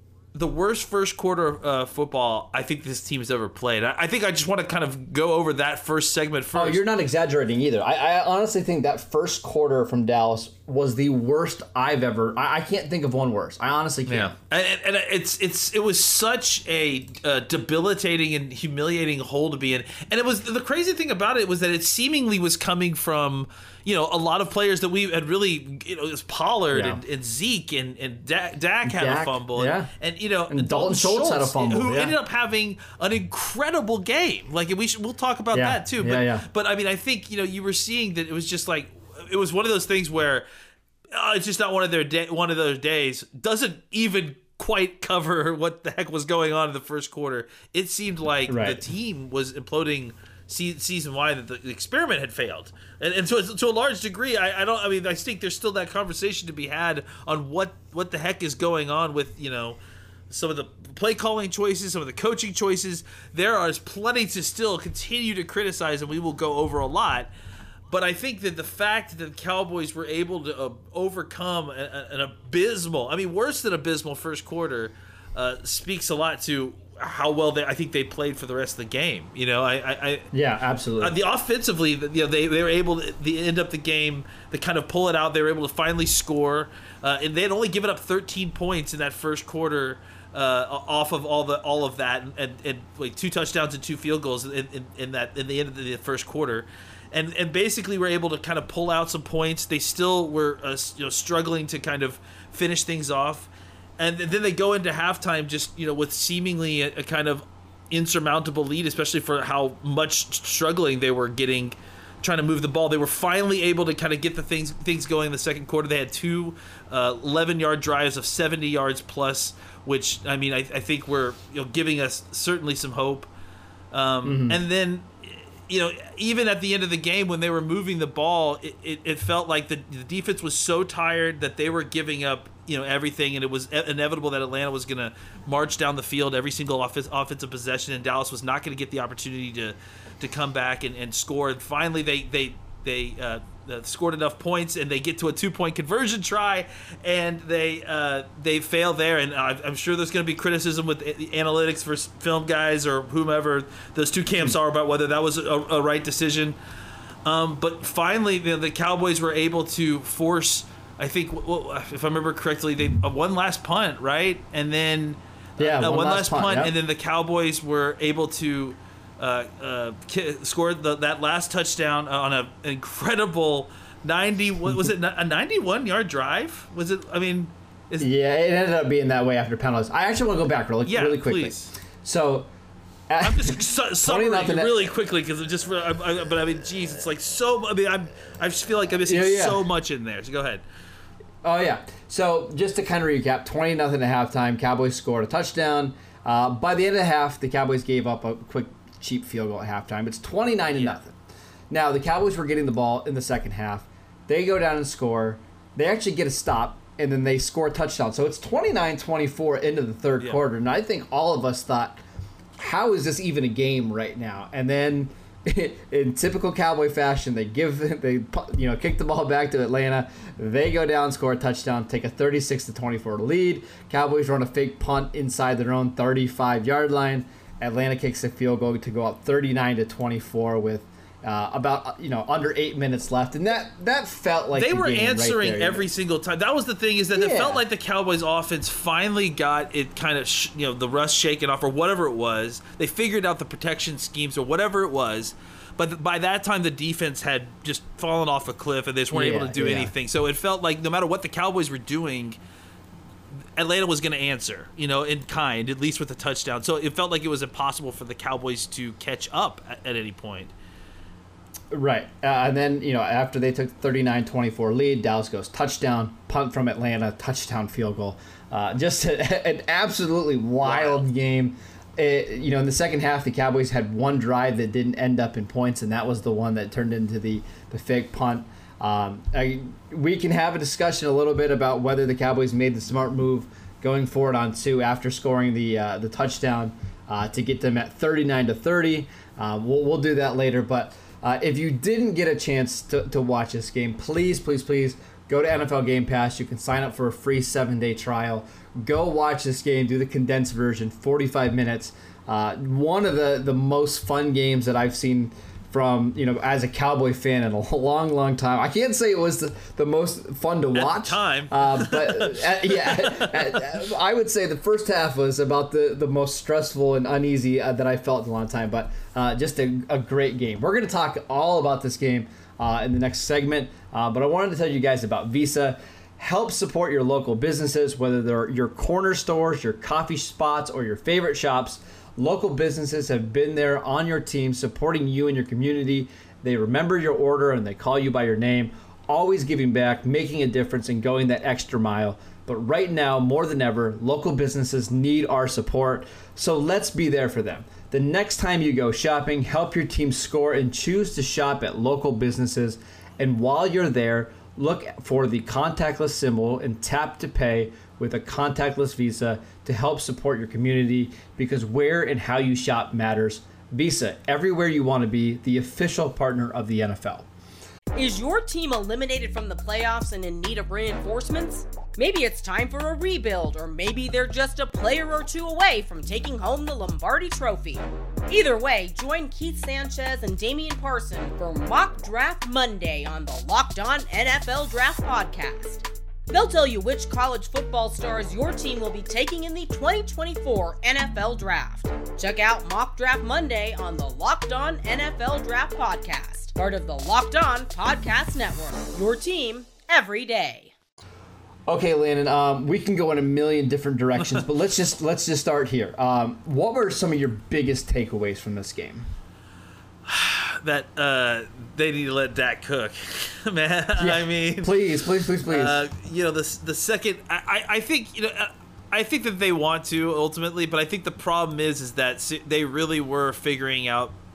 the worst first quarter of uh, football I think this team has ever played. I, I think I just want to kind of go over that first segment Oh, you're not exaggerating either. I, I honestly think that first quarter from Dallas was the worst I've ever. I, I can't think of one worse. I honestly can't. Yeah, and, and it's it's it was such a uh, debilitating and humiliating hole to be in, and it was the crazy thing about it was that it seemingly was coming from you know a lot of players that we had really you know it was Pollard Yeah. and, and Zeke and and Dak, Dak had a Dak, fumble, yeah. and, and you know And Dalton Schultz had a fumble, who yeah. ended up having an incredible game. Like we should we'll talk about Yeah, that too. But yeah. but I mean I think you know you were seeing that it was just like it was one of those things where uh, it's just not one of their day, one of those days. Doesn't even quite cover what the heck was going on in the first quarter. It seemed like the team was imploding se- season why That the, experiment had failed, and, and so to a large degree, I, I don't. I mean, I think there's still that conversation to be had on what what the heck is going on with you know some of the play calling choices, some of the coaching choices. There is plenty to still continue to criticize, and we will go over a lot. But I think that the fact that the Cowboys were able to uh, overcome a- a- an abysmal, I mean, worse than abysmal first quarter, uh, speaks a lot to how well they, I think they played for the rest of the game. You know, I, I, Yeah, absolutely. uh, the offensively, you know, they, they were able to the end up the game, to kind of pull it out. They were able to finally score, uh, and they had only given up 13 points in that first quarter. Uh, off of all the all of that, and, and, and like two touchdowns and two field goals in, in, in that in the end of the first quarter, and and basically were able to kind of pull out some points. They still were uh, you know struggling to kind of finish things off, and then they go into halftime just you know with seemingly a, a kind of insurmountable lead, especially for how much struggling they were getting trying to move the ball. They were finally able to kind of get the things things going in the second quarter. They had two uh, 11 yard drives of 70 yards plus, which I mean I, I think were you know giving us certainly some hope. Um, And then you know even at the end of the game when they were moving the ball, it, it, it felt like the, the defense was so tired that they were giving up you know everything, and it was inevitable that Atlanta was going to march down the field every single offense, offensive possession, and Dallas was not going to get the opportunity to to come back and, and score. And finally, they they they uh, uh, scored enough points, and they get to a two point conversion try, and they uh, they fail there. And I'm sure there's going to be criticism with the analytics for film guys or whomever those two camps are about whether that was a, a right decision. Um, but finally, the, the Cowboys were able to force. I think, if I remember correctly, they uh, one last punt, right, and then Yeah, uh, one one, last last punt, punt, yep. and then the Cowboys were able to uh, uh, ki- score the, that last touchdown on an incredible ninety. Was it? A ninety-one yard drive? Was it? I mean, is, Yeah, it ended up being that way after penalties. I actually want to go back really, Yeah, really quickly. please. So, I'm just su- summarizing really quickly because it just. I, I, but I mean, geez, it's like so. I mean, I'm. I just feel like I'm missing Yeah, yeah. so much in there. So go ahead. Oh yeah. So just to kind of recap, twenty nothing at halftime. Cowboys scored a touchdown. Uh, by the end of the half, the Cowboys gave up a quick cheap field goal at halftime. It's twenty nine to nothing. Now the Cowboys were getting the ball in the second half. They go down and score. They actually get a stop and then they score a touchdown. So it's 29-24 into the third Yeah. quarter. And I think all of us thought, how is this even a game right now? And then, in typical Cowboy fashion, they give they you know kick the ball back to Atlanta. They go down, score a touchdown, take a 36 to 24 lead. Cowboys run a fake punt inside their own 35 yard line. Atlanta kicks a field goal to go up 39 to 24 with. Uh, about you know under eight minutes left, and that that felt like they the were game right answering there, you know. every single time. That was the thing is that it felt like the Cowboys' offense finally got it kind of sh- you know the rust shaken off or whatever it was. They figured out the protection schemes or whatever it was. But by that time, the defense had just fallen off a cliff and they just weren't able to do yeah. anything. So it felt like no matter what the Cowboys were doing, Atlanta was going to answer, you know, in kind, at least with a touchdown. So it felt like it was impossible for the Cowboys to catch up at, at any point. Right. Uh, and then, you know, after they took 39 24 lead, Dallas goes touchdown, punt from Atlanta, touchdown field goal. Uh, just a, an absolutely wild, Wild. game. It, you know, in the second half, the Cowboys had one drive that didn't end up in points, and that was the one that turned into the, the fake punt. Um, I, we can have a discussion a little bit about whether the Cowboys made the smart move going forward on two after scoring the uh, the touchdown uh, to get them at 39 to 30. Uh, we'll, we'll do that later, but uh, if you didn't get a chance to, to watch this game, please, please, please go to NFL Game Pass. You can sign up for a free seven day trial. Go watch this game, do the condensed version, 45 minutes. Uh, one of the, the most fun games that I've seen from, you know, as a Cowboy fan in a long, long time. I can't say it was the, the most fun to watch. time. Uh, but uh, yeah, uh, I would say the first half was about the, the most stressful and uneasy uh, that I felt in a long time. But uh, just a, a great game. We're going to talk all about this game uh, in the next segment. Uh, but I wanted to tell you guys about Visa. Help support your local businesses, whether they're your corner stores, your coffee spots, or your favorite shops. Local businesses have been there on your team, supporting you and your community. They remember your order and they call you by your name always giving back, making a difference, and going that extra mile. But right now, more than ever, local businesses need our support. So let's be there for them. The next time you go shopping, help your team score and choose to shop at local businesses. And while you're there, look for the contactless symbol and tap to pay with a contactless Visa to help support your community because where and how you shop matters. Visa, everywhere you want to be, the official partner of the NFL. Is your team eliminated from the playoffs and in need of reinforcements? Maybe it's time for a rebuild, or maybe they're just a player or two away from taking home the Lombardi Trophy. Either way, join Keith Sanchez and Damian Parson for Mock Draft Monday on the Locked On NFL Draft Podcast. They'll tell you which college football stars your team will be taking in the 2024 NFL Draft. Check out Mock Draft Monday on the Locked On NFL Draft Podcast, part of the Locked On Podcast Network. Your team every day. Okay, Landon. Um, we can go in a million different directions, but let's just let's just start here. Um, what were some of your biggest takeaways from this game? That uh, they need to let Dak cook, man. I mean, Please, please, please, please. uh, you know, the the second, I, I think you know. uh, I think that they want to ultimately, but I think the problem is is that they really were figuring out,